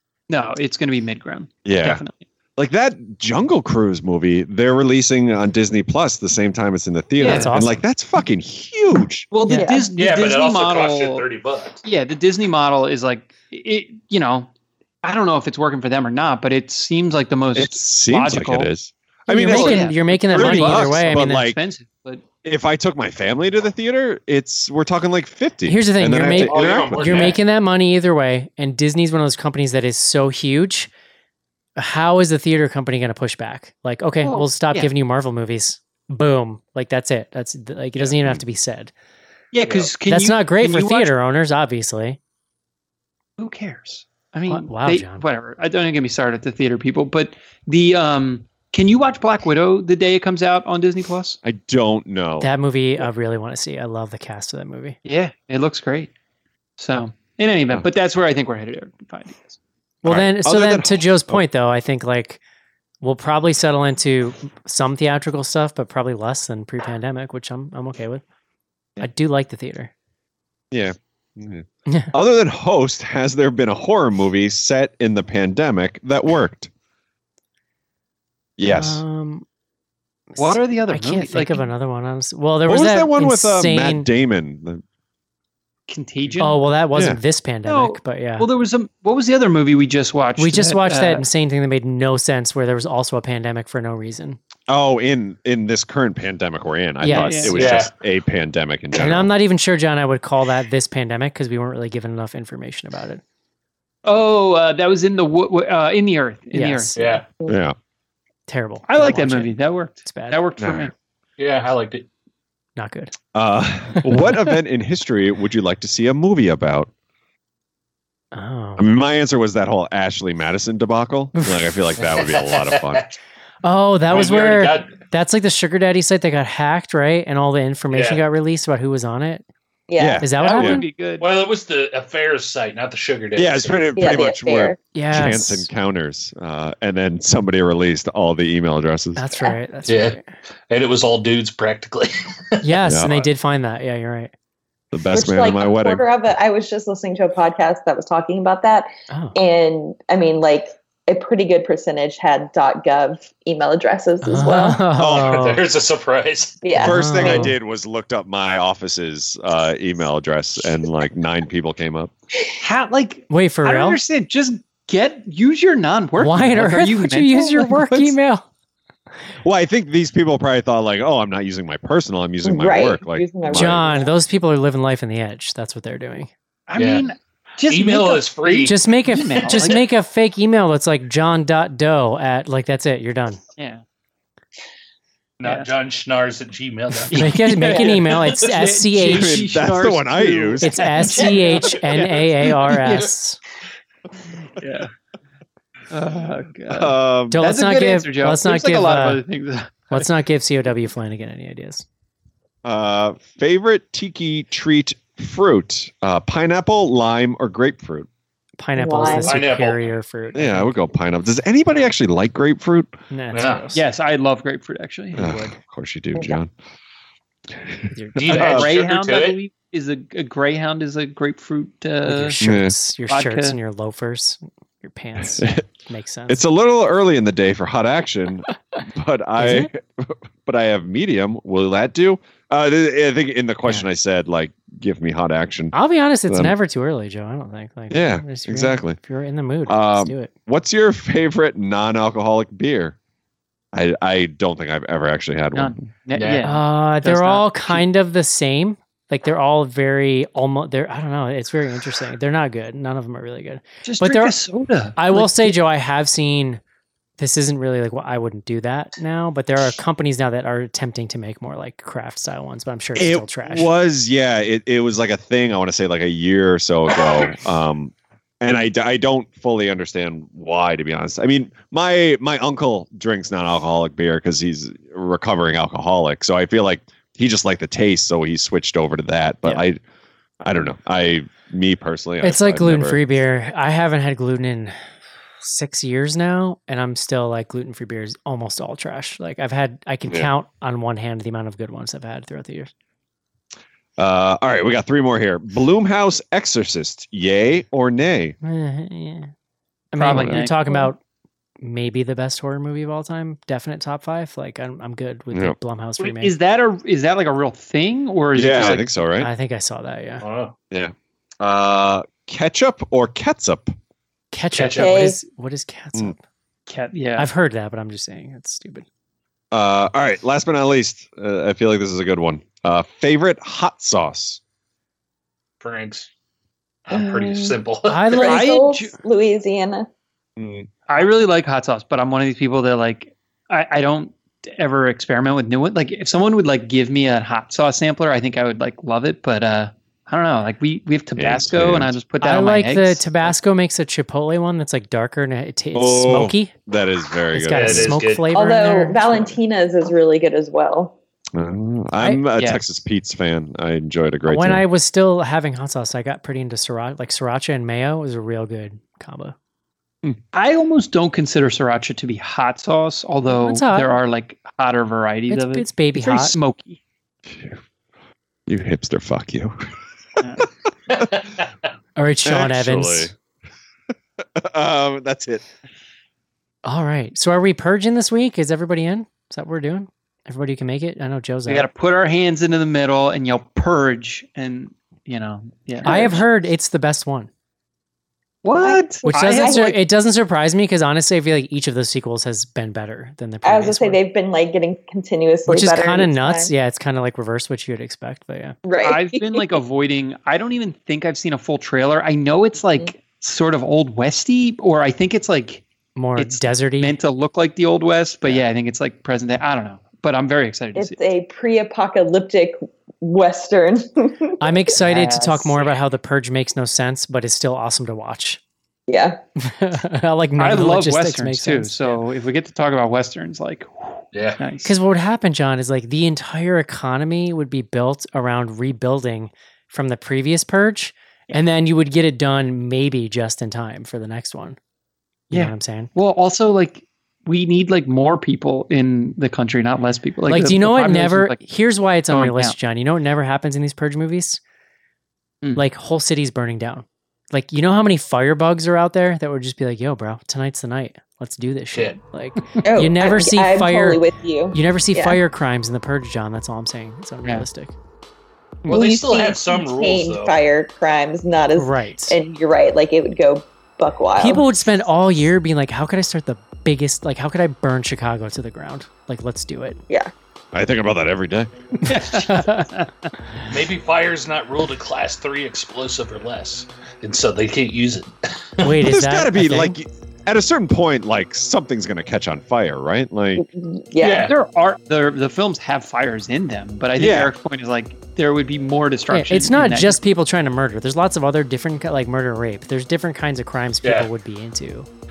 No, it's going to be mid ground. yeah. Definitely. Like that Jungle Cruise movie, they're releasing on Disney Plus the same time it's in the theater. Yeah, that's And awesome. like that's fucking huge. Well, the, Yeah. Dis- the Yeah, but Disney it also cost you model. thirty bucks. Yeah, the Disney model is like it. You know, I don't know if it's working for them or not, but it seems like the most It seems like logical. it is. I mean, you're it's making, like, yeah. you're making that 30 money either bucks, way. I but mean, like- expensive. But if I took my family to the theater, it's we're talking like fifty. Here's the thing, And then you're I have ma- to Oh, yeah, interact with we're you're Yeah. making that money either way. And Disney's one of those companies that is so huge. How is the theater company going to push back? Like, okay, Well, we'll stop yeah. giving you Marvel movies. Boom. Like that's it. That's like it doesn't even have to be said. yeah, because That's not great can for you watch- theater owners, obviously. who cares? I mean, Wow- wow, they- John. whatever. I don't even get me started at the theater people, but the um, can you watch Black Widow the day it comes out on Disney Plus? I don't know. That movie I really want to see. I love the cast of that movie. Yeah, it looks great. So in any event, Oh. but that's where I think we're headed. Eric, in five years. Well, All right. then, so Other then than- to Joe's point, though, I think like we'll probably settle into some theatrical stuff, but probably less than pre-pandemic, which I'm I'm okay with. I do like the theater. Yeah. Mm-hmm. Other than Host, has there been a horror movie set in the pandemic that worked? Yes. Um, What are the other I can't movies? think Like- of another one. Honestly, well, there what was, was that, one insane. with uh, Matt Damon? The- Contagion. Oh well, that wasn't Yeah. this pandemic, No. but yeah. Well, there was some. What was the other movie we just watched? we just watched that uh, insane thing that made no sense, where there was also a pandemic for no reason. oh, in in this current pandemic we're in, I Yeah. thought Yeah. it was Yeah. just a pandemic in And general. I'm not even sure, John. I would call that this pandemic because we weren't really given enough information about it. oh, uh, that was in the wo- wo- uh, in the earth. In yes, the earth. Yeah. yeah. terrible. I like Don't that watch it. movie. That worked. It's bad. That worked for Nah. me. Yeah, I liked it. Not good. Uh, what event in history would you like to see a movie about? Oh. I mean, my answer was that whole Ashley Madison debacle. Like, I feel like that would be a lot of fun. Oh, that I mean, was we where already got- that's like the sugar daddy site that got hacked, right? And all the information Yeah. got released about who was on it. Yeah. Yeah. Is that what That would happened? be good. well, it was the affairs site, not the sugar daddy. Yeah, it's site. pretty, Yeah, pretty the much where affair. Yes. chance encounters, uh, and then somebody released all the email addresses. That's right. That's Yeah. right. and it was all dudes practically. Yes, Yeah. and they did find that. Yeah, you're right. the best Which, man like, at my a wedding. quarter of it, I was just listening to a podcast that was talking about that, Oh. and I mean, like a pretty good percentage had .gov email addresses as well. Oh. There's a surprise. Yeah, First thing I Oh. did was looked up my office's uh, email address, and like nine people came up. How like Wait for I don't real? understand. Just get use your non-work. Why on email. Like, are earth would you mental? use your Like, work what's- email? Well, I think these people probably thought like, "Oh, I'm not using my personal; I'm using my Right, work." Like, using my work. John, those people are living life in the edge. That's what they're doing. I Yeah. mean, just Email make a- is free. Just make a Email, just like- make a fake email that's like john.doe at like that's it, you're done. Yeah. not yeah. John Schnars at gmail.com. Make a, make an email. It's Yeah. S C H Dude, that's the one I use. it's S C H N A A R S. Yeah. Oh god. Uh, um, Don't let's That's a not good give answer, Joe. let's not There's, like give a lot uh, of other things. let's not give COW Flanagan any ideas. uh, favorite tiki treat fruit: uh, pineapple, lime, or grapefruit. Pineapple Why? is the Pineapple. superior fruit. Yeah, I would go pineapple. Does anybody actually like grapefruit? Nah, it's Yeah. gross. Yes, I love grapefruit actually. Ugh, of course you do, Yeah. John. Your, Do you A add sugar greyhound, to I it? believe, is a, a greyhound is a grapefruit. with Uh, your shirts, your shirts vodka. and your loafers, your pants. Makes sense. It's a little early in the day for hot action, but I but I have medium. Will that do? Uh, th- I think in the question I said like, give me hot action. I'll be honest, it's Um, never too early, Joe. I don't think. Like, Yeah, if you're in- exactly. if you're in the mood, Um, let's do it. What's your favorite non-alcoholic beer? I I don't think I've ever actually had one. None. Ne- Yeah. yeah. Uh, that's they're not all kind of the same. Like they're all very almost. They're I don't know. It's very interesting. They're not good. None of them are really good. Just But drink there a are- soda. I will Like, say, Joe, I have seen. This isn't really like what I wouldn't do that now, but there are companies now that are attempting to make more like craft style ones. But I'm sure it's still trash. was yeah it, it was like a thing i want to say like a year or so ago um and I, d- I don't fully understand why to be honest i mean my my uncle drinks non-alcoholic beer because he's a recovering alcoholic so i feel like he just liked the taste so he switched over to that but i i don't know i me personally I- It's like I've gluten never- free beer. I haven't had gluten in six years now, and I'm still like gluten free beer is almost all trash. Like I've had, I can Yeah. count on one hand the amount of good ones I've had throughout the years. uh all right we got three more here bloomhouse exorcist yay or nay Eh, yeah. I Probably mean, you're not. talking about maybe the best horror movie of all time, definite top five. Like I'm, I'm good with Yeah. the Blumhouse Wait, remake. is that a is that like a real thing or is it yeah just i like, think so right I think I saw that. Yeah, Oh. uh ketchup or ketchup ketchup. Ketchup. What Yay. is what is ketchup? Mm. cat? Yeah, I've heard that, but I'm just saying it's stupid. Uh, all right. Last but not least, uh, I feel like this is a good one. Uh, favorite hot sauce. Frank's. I'm Um, pretty simple. I like. Pringles, enjoy- Louisiana. I really like hot sauce, but I'm one of these people that like I, I don't ever experiment with new one. Like if someone would like give me a hot sauce sampler, I think I would like love it. But uh I don't know. Like we we have Tabasco, hands. and I just put that I on like my the eggs. Tabasco makes a Chipotle one that's like darker and it tastes Oh. smoky. That is very It's good. got a Yeah, it is smoke good. flavor. in there. Although It's Valentina's is really good as well. Uh, I'm a yeah. Texas Pete's fan. I enjoyed a really- great when deal. I was still having hot sauce, I got pretty into sriracha. Like sriracha and mayo was a real good combo. Hmm. I almost don't consider sriracha to be hot sauce, although It's hot. there are like hotter varieties It's, of it. it's baby It's very hot. smoky. you hipster, fuck you. All right, Sean Evans. um, that's it. All right. So are we purging this week? Is everybody in? Is that what we're doing? Everybody can make it. I know Joe's. We out. got to put our hands into the middle and yell purge. And, you know, yeah. I have heard it's the best one, What? which I doesn't have, sur- like- it doesn't surprise me because honestly, I feel like each of those sequels has been better than the I was gonna previous, say they've been like getting continuously which is better kind of each nuts. time. Yeah, it's kind of like reverse what you'd expect, but yeah. Right. I've been like avoiding. I don't even think I've seen a full trailer. I know it's Mm-hmm. like sort of old westy, or I think it's like more it's deserty. meant to look like the old west. But yeah, I think it's like present day. I don't know, but I'm very excited to see. it's a pre-apocalyptic western. I'm excited to talk Yes. more about how the purge makes no sense, but is still awesome to watch. yeah. I like none I of the love logistics make westerns too. sense. So if we get to talk about westerns, like Yeah. nice. Because what would happen, John, is like the entire economy would be built around rebuilding from the previous purge, and then you would get it done maybe just in time for the next one. You know Yeah. what I'm saying? Well, also like we need like more people in the country, not less people. Like, the- do you know the what population's, never? like- here's why it's going unrealistic, down. John. You know what never happens in these purge movies? Hmm. Like whole cities burning down. Like you know how many firebugs are out there that would just be like, "Yo, bro, tonight's the night. Let's do this shit." Like Oh, You never I'm, see I'm fire- Totally with you. you never see Yeah. fire crimes in the purge, John. That's all I'm saying. It's unrealistic, Well, they You still can't have some rules contain though. Fire crimes, not as. right? And you're right. Like it would go buck wild. People would spend all year being like, "How could I start the biggest? Like, how could I burn Chicago to the ground? Like, let's do it." I think about that every day. Maybe fire's not ruled a class three explosive or less, and so they can't use it. Wait, But is there's that got a to be thing? like at a certain point, like something's gonna catch on fire, right? Like Yeah. there are the the films have fires in them, but I think Yeah. Eric's point is like there would be more Yeah, destruction. it's in not that just people trying to murder. There's lots of other different ki- like murder, rape. There's different kinds of crimes people Yeah. would be into.